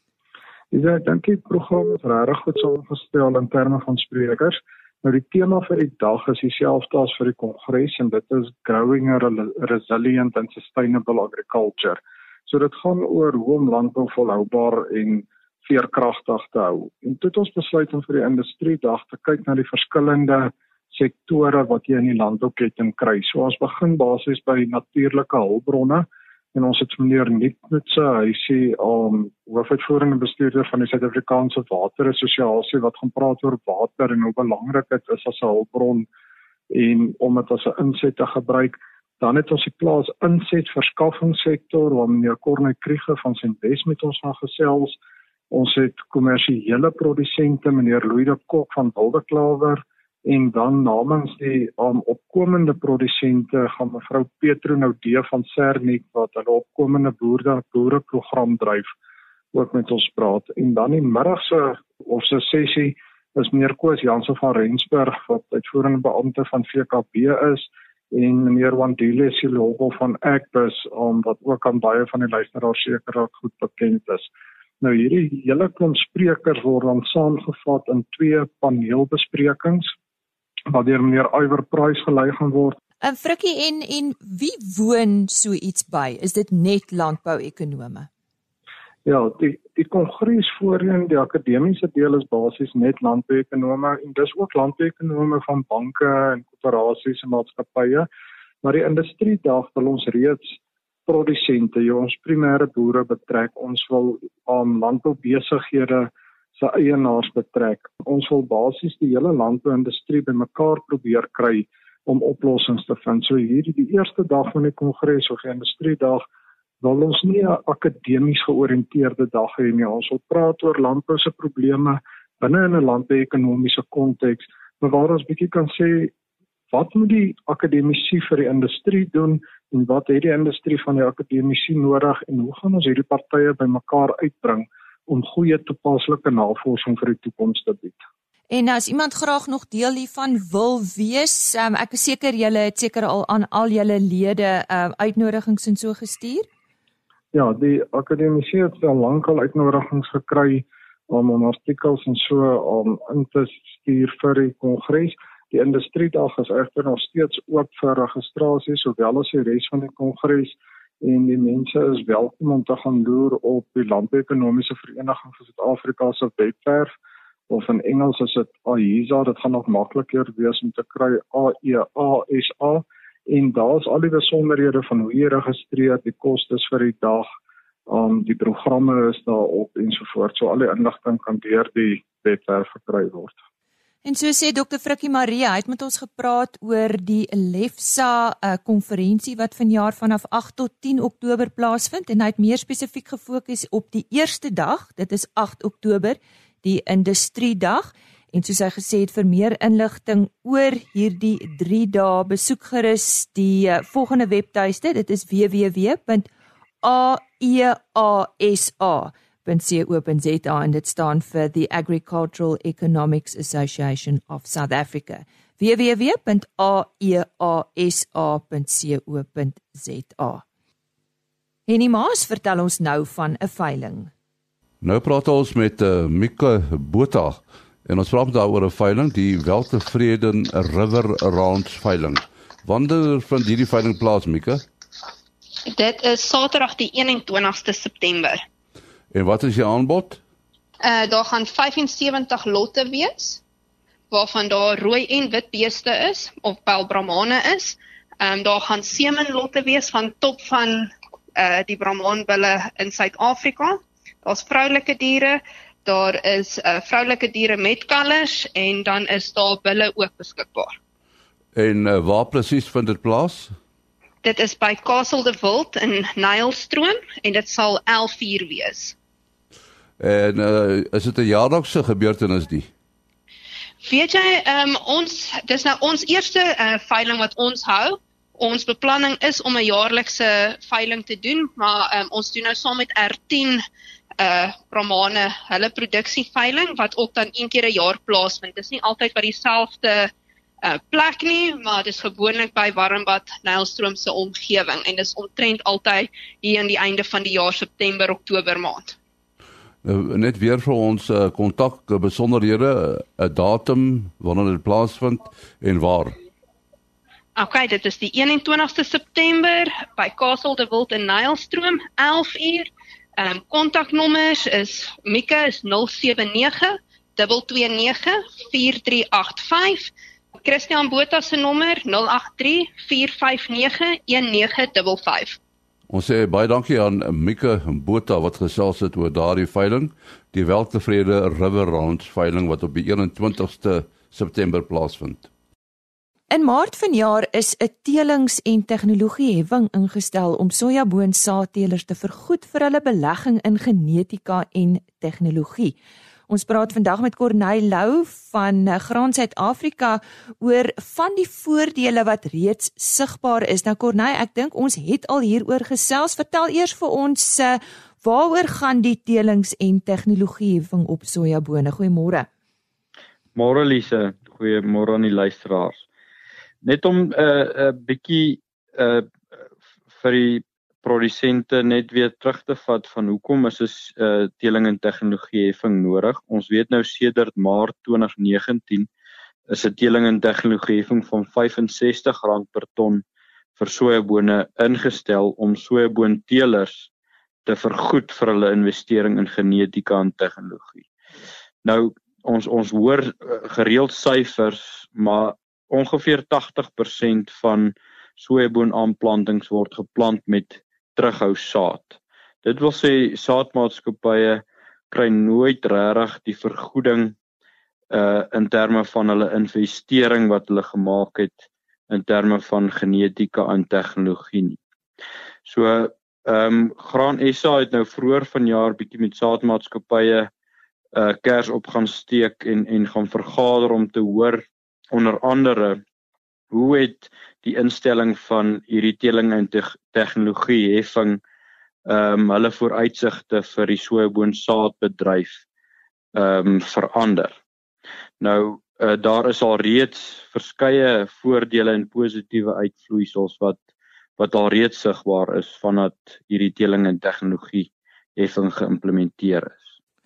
Ja, die program is regtig goed saamgestel in terme van sprekers. Nou die tema vir die dag is dieselfde as vir die kongres en dit is growing a resilient and sustainable agriculture. So dit gaan oor hoe om landbou volhoubaar en veerkragtig te hou. En toe het ons besluit om vir die industrie dag te kyk na die verskillende sektore wat jy in die landbouketting kry. So ons begin basies by natuurlike hulpbronne en ons het meneer Nietnutse, hy sê om um, hoofuitvoerende bestuurder van die Suid-Afrikaanse Water Assosiasie wat gaan praat oor water en hoe belangrik dit is as 'n hulpbron en om dit as 'n inset te gebruik. Dan het ons die plaas inset verskaffingssektor waar meneer Corne Kriege van Senwes met ons gaan gesels. Ons het kommersiële produsente meneer Louis de Kok van Wildeklawer en dan namens die um, opkomende produsente gaan mevrou Petro Noudee van Sernik wat hulle opkomende boere boere program dryf ook met ons praat en dan die middagse of se sessie is meneer Koos Jansen van Rensburg wat uitvoerende beampte van VKB is en meneer Wandile Silobo van Agbus om wat ook aan baie van die luisteraars seker ook goed bekend is. Nou hierdie hele klomp sprekers word dan saamgevat in twee paneelbesprekings wat deur meneer Iwer Price gelei gaan word. En Frikkie en en wie woon so iets by? Is dit net landbou-ekonome? Ja, die die kongres voorheen, die akademiese deel is basies net landbouekonome en dis ook landbouekonome van banke en koöperasies en maatskappye. Maar die industrie dag wil ons reeds produsente, jy ons primêre boere betrek. Ons wil aan um, landboubesighede se eienaars betrek. Ons wil basies die hele landbouindustrie bymekaar probeer kry om oplossings te vind. So hierdie die eerste dag van die kongres of die industrie dag wil ons nie 'n akademies georiënteerde dag hê nie. Ons wil praat oor landbou se probleme binne in 'n landbouekonomiese konteks, maar waar ons bietjie kan sê wat moet die akademici vir die industrie doen en wat het die industrie van die akademici nodig en hoe gaan ons hierdie partye bymekaar uitbring om goeie toepaslike navorsing vir die toekoms te bied. En as iemand graag nog deel hiervan wil wees, um, ek is seker julle het seker al aan al julle lede um, uitnodigings en so gestuur. Ja, die akademisie het al lank al uitnodigings gekry om om artikels en so om in te stuur vir die kongres. Die industriedag is egter nog steeds oop vir registrasie sowel as die res van die kongres en die mense is welkom om te gaan loer op die Landbouekonomiese Vereniging van Suid-Afrika se webwerf of in Engels is dit AISA, dit gaan nog makliker wees om te kry A E A S A en daar's al die besonderhede van hoe jy registreer, die kostes vir die dag, um die programme is daar op en so voort. So al die inligting kan deur die webwerf gekry word. En so sê Dr. Frikkie Maria, hy het met ons gepraat oor die Lefsa uh, eh, konferensie wat vanjaar vanaf 8 tot 10 Oktober plaasvind en hy het meer spesifiek gefokus op die eerste dag, dit is 8 Oktober, die Industriedag. En soos hy gesê het vir meer inligting oor hierdie 3 dae besoek gerus die uh, volgende webtuiste. Dit is www.aeasa.co.za en dit staan vir the Agricultural Economics Association of South Africa. www.aeasa.co.za. Henny Maas vertel ons nou van 'n veiling. Nou praat ons met uh, Mika Botha en ons praat daaroor 'n veiling, die Weltevreden River Ranch veiling. Wanneer vind hierdie veiling plaas, Mika? Dit is Saterdag die 21ste September. En wat is die aanbod? Uh daar gaan 75 lotte wees waarvan daar rooi en wit beeste is of pel brahmane is. Ehm um, daar gaan semen lotte wees van top van uh die brahmaanbulle in Suid-Afrika. Daar's vroulike diere, daar is uh vroulike diere met kalvers en dan is daar bulle ook beskikbaar. En uh, waar presies vind dit plaas? Dit is by Castle de Wild in Nylstroom en dit sal 11:00 wees. En uh, is dit 'n jaarlikse gebeurtenis die? Weet jy, ehm um, ons dis nou ons eerste uh, veiling wat ons hou. Ons beplanning is om 'n jaarlikse veiling te doen, maar um, ons doen nou saam met R10 uh Romane hulle produksieveiling wat ook dan een keer 'n jaar plaasvind. Dis nie altyd by dieselfde uh plek nie, maar dit is gewoonlik by Warmbad, Nylstroom se omgewing en dis omtrent altyd hier aan die einde van die jaar September, Oktober maand. Nou net weer vir ons uh, kontak uh, besonderhede, 'n uh, datum wanneer dit plaasvind en waar. OK, dit is die 21ste September by Castle de Wild in Nylstroom, 11:00. Ehm um, kontaknommers is Mika is 079 229 4385. Christian Botha se nommer 083 459 1955. Ons sê baie dankie aan Mika Botha wat gesels het oor daardie veiling, die Weltevrede River Ranch veiling wat op die 21ste September plaasvind. In Maart vanjaar is 'n telings- en tegnologieheffing ingestel om sojaboonsaadteelers te vergoed vir hulle belegging in genetika en tegnologie. Ons praat vandag met Corneil Lou van eh, Graan Suid-Afrika oor van die voordele wat reeds sigbaar is. Nou Corneil, ek dink ons het al hieroor gesels. Vertel eers vir ons uh, waaroor gaan die telings- en tegnologieheffing op sojabone. Goeiemôre. Môre Lise, goeiemôre aan die luisteraars net om 'n uh, 'n uh, bietjie uh vir die produsente net weer terug te vat van hoekom is 'n uh, teeling en tegnologie heffing nodig. Ons weet nou sedert Maart 2019 is 'n teeling en tegnologie heffing van R65 per ton vir sojabone ingestel om sojaboonteelers te vergoed vir hulle investering in genetika en tegnologie. Nou ons ons hoor gereeld syfers, maar ongeveer 80% van sojaboonaanplantings word geplant met terughou saad. Dit wil sê saadmaatskappye kry nooit regtig die vergoeding uh in terme van hulle investering wat hulle gemaak het in terme van genetika en tegnologie nie. So ehm um, Graan SA het nou vroeër vanjaar bietjie met saadmaatskappye uh kers op gaan steek en en gaan vergader om te hoor onder andere hoe het die instelling van hierdie teling en te tegnologie heffing ehm um, hulle vooruitsigte vir die sojaboonsaadbedryf ehm um, verander. Nou uh, daar is al reeds verskeie voordele en positiewe uitvloeisels wat wat al reeds sigbaar is vandat hierdie teling en tegnologie heffing geïmplementeer is.